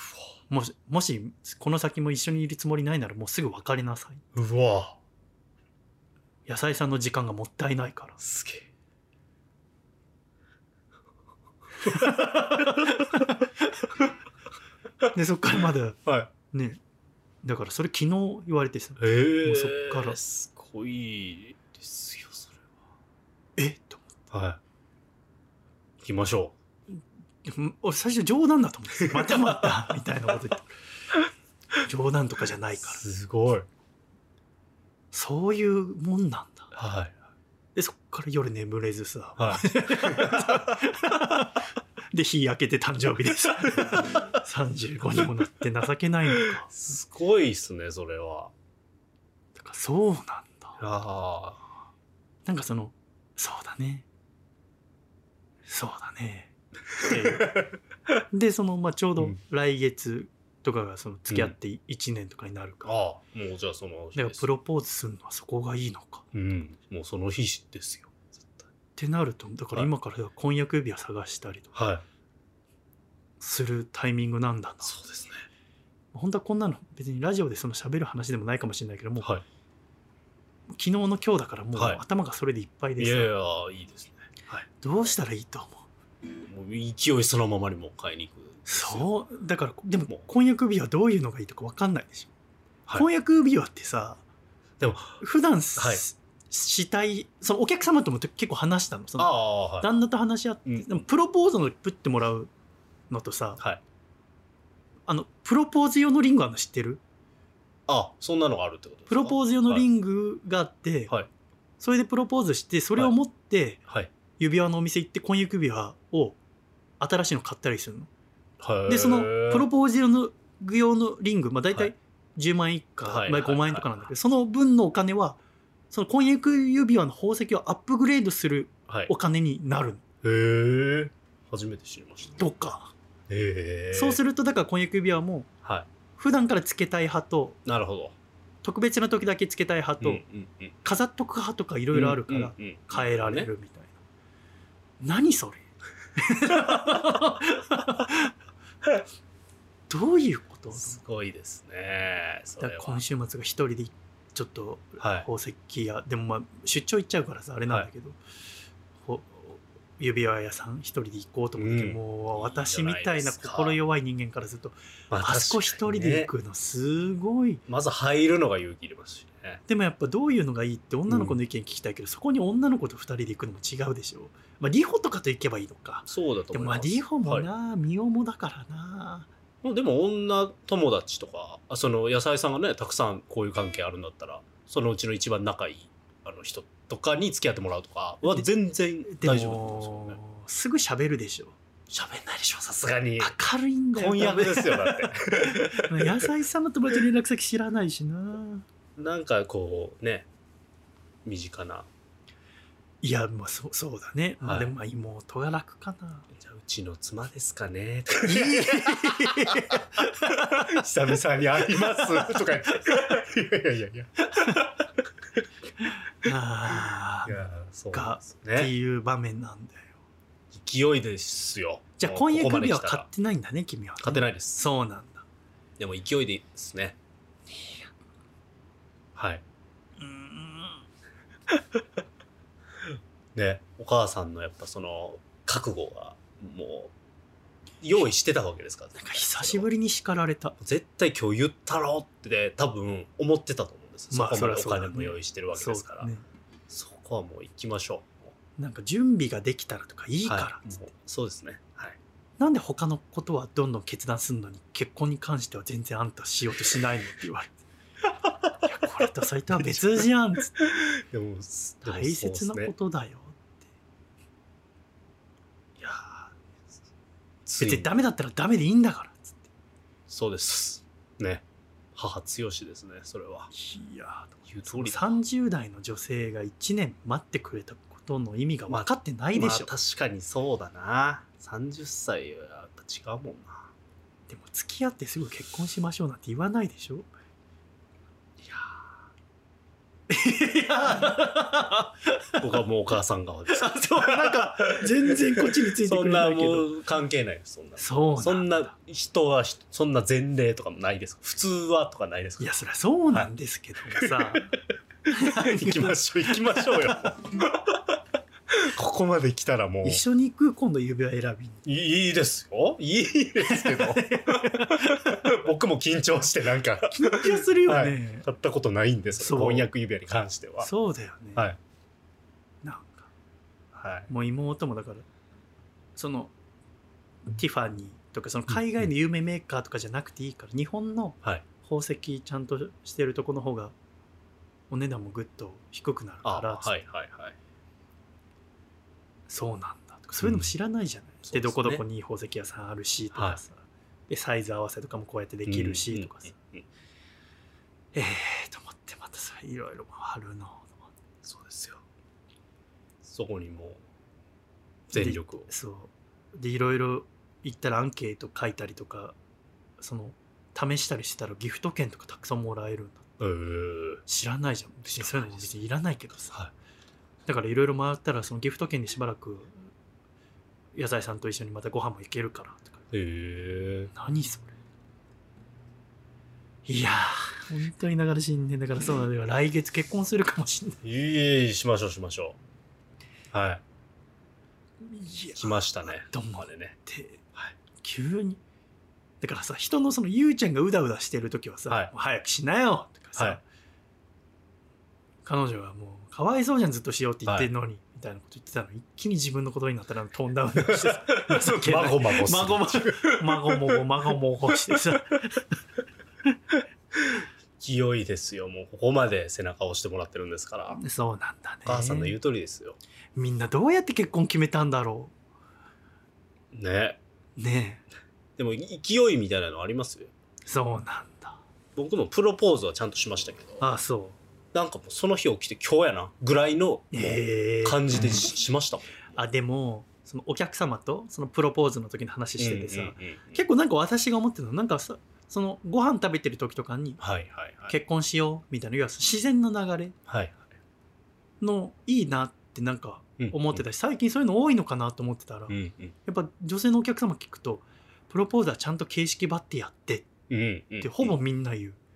もしもしこの先も一緒にいるつもりないならもうすぐ別れなさいうわうわ野菜さんの時間がもったいないからすげえ。 でそっからまだは い。ねだからそれ昨日言われてさえー、もうそっからすごいですよ、それえっとは。はい。行きましょうん俺最初冗談だと思って またまたみたいなこと言って冗談とかじゃなう。いからすごい。そういうもんなんだはい。でそっから夜眠れずさはい。で日焼けて誕生日です 35にもなって情けないの かすごいっ すね、それは。だからそうなんだあなんかそのそうだねそうだねって いうでその、まあ、ちょううどん来月とかがその付き合って1年とかになるあ。から、ああ、もうじゃあその日だでからすプロポーズするのはそこがいいのかうん。もうその日ですよ。絶対ってなるとだからはい今から婚約指輪探したりとかはい。するタイミングなんだなそうですね。本当はこんなの別にラジオでその喋る話でもないかもしれないけどもうは昨日の今日だからもうはい頭がそれでいっぱいい。でいす、やいや、いいですね。はい。どうしたらいいと思うもう勢いそのままにもう買いに行く。そうだからでもうも婚約指輪どういうのがいいとか分かんないでしょ、はい婚約指輪ってさでも普段す、はいしたいそのお客様とも結構話したのそあのあ、はい。旦那と話し合って、うんでもプロポーズのプってもらうのとさはい。あのプロポーズ用のリングあるの知ってるあ、そんなのがあるってことですかプロポーズ用のリングがあって、はいそれでプロポーズしてそれを持ってはい。指輪のお店行って婚約指輪を新しいの買ったりするの。はい。でそのプロポポーズ用の具用のリング、まあ、大はい体10万円以下、はいまあ、はい5万円とかなんだけどその分のお金はその婚約指輪の宝石をアップグレードするはいお。金になるのへえ。初めて知りました。とか、へえ。そうする。るとだから婚約指輪もは普段からつけたい派とい。なるほど。特別な時だけつけたい派と、うんうん。い飾っとく派とかいろいろあるから、変えられ。 るみたいな、何それどういうことすごいですね。そだれからは今。週末が一人でちょっとはい。宝石屋でもまあ出張行っちゃうからさあれなんだけど、ほ指輪屋さん一人で行こうと思って、うんもう私いいじゃみないたでいなすか心弱い人間からするとまあそこ一人でく。行くのすごいまず入るのが勇気いりますしね。でもやっぱどういうのがいいって女の子の意見聞きたいけど、そこに女の子と二人で行くのも違うでしょまあリホとかと行けばいいのかそうだとで思もまいあます。リホもな、身重だからなまあでも女友達とかあその野菜さんがねたくさんこういう関係あるんだったらそのうちの一番仲いいあの人とかに付き合ってもらうとかはで全然で大丈夫だと思うんもですぐ喋るでしょすよね喋んないでしょさすがに明るいんだよ婚約ですよだって多分野菜さんの友達の連絡先知らないしななんかこうね身近ないやまあそうそうだね、まはあいでもまあ妹が楽かなじゃあうちの妻です かねとか久々に会いますとか言っていやいやいやいやあ いやそうなんかですーってねいう場面なんだよ勢いですよじゃあもう婚ここ約まで指輪来た買らってないんだね君はね、勝てないですそうなんだでも勢いでいいですね。はい。うーんね、お母さんのやっぱその覚悟がもう用意してたわけですから。なんか久しぶりに叱られた絶対今日言ったろって、ね、多分思ってたと思うんですよ。まあそこまでおそりゃそうだ金ねも用意してるわけですから。そ,、だねこはもう行きましょ。なんか準備ができたらとかいういから、はいもうそうですね。はい。なんで他のことはどんどん決断するのに結婚に関しては全然あんたしようとしないのって言われ ていやこれとそれとは別じ ゃんっつってでも、でもそう大切なですこねとだよいやーつい別ににダメだったらダメでいいんだからっつってそうです。ね。母強しですねそれはいや言う通ーりだ30代の女性が1年待ってくれたことの意味が分かってないでしょ、まあ確かにそうだな30歳はやっぱ違うもんなでも付き合ってすぐ結婚しましょうなんて言わないでしょいいややー僕はもうお母さん側 ですそうなんか全然こっちについてそくんれなないけもどう関係ないですそんなそうそんなんだな人はひそんな前例とかもないです普通はとかないですいかやそりゃそうなんですけどもさ行きましょう行きましょうよここまで来たらもう一緒に行く今度指輪選びにいいですよいいですけ ど僕も緊張してなんか緊張するよね、は買ったことないんですそう婚約指輪に関してはそうだよね、はいなんかはいもう妹もだからそのティファニーとかその海外の有名メーカーとかじゃなくていいから、日本のはい宝石ちゃんとしてるとこの方がお値段もぐっと低くなるあからはいはいはいそうなんだとかそういうのも知らないじゃない、うんでどこどこに宝石屋さんあるしとかさ、でサイズ合わせとかもこうやってできるしとかさ、うんうんうんええー、と思ってまたさいろいろ回るのと思ってそうですよそこにもう全力をそうでいろいろ行ったらアンケート書いたりとかその試したりしてたらギフト券とかたくさんもらえるんだうー知らないじゃん別にそういうのも別にいらないけどさはだからいろいろ回ったらそのギフト券でしばらく野菜さんと一緒にまたご飯も行けるからとかいへえ何それいやー本当に流れ新年だからそうなんだよ来月結婚するかもしんないいいしましょうしましょうはいいや来ましたねどんこまこでまでねって、はい急にだからさ人のそのゆうちゃんがうだうだしてる時はさ、はいもう早くしなよとかさ、はい彼女はもうかわいそうじゃんずっとしようって言ってんのに、みたいなこと言ってたのに一気に自分のことになったらトーンダウンしてさ 情けない孫孫孫も孫も孫も起こして さ勢いですよもうここまで背中を押してもらってるんですからそうなんだねお母さんの言う通りですよみんなどうやって結婚決めたんだろねうねえでも勢いみたいなのありますよそうなんだ僕もプロポーズはちゃんとしましたけどああそなんかもうその日起きて今日やなぐらいのうええ感じでし,、ましたもんあでもそのお客様とそのプロポーズの時の話しててさ、うんうんうん結構なんか私が思ってるのはなんかさそのご飯食べてる時とかにはいはいはい結婚しようみたいな要は自然の流れはいのいいなってなんかはい思ってたし最近そういうの多いのかなと思ってたらうやんうんっぱ女性のお客様聞くとプロポーズはちゃんと形式ばってやってうんうんってほぼみんな言う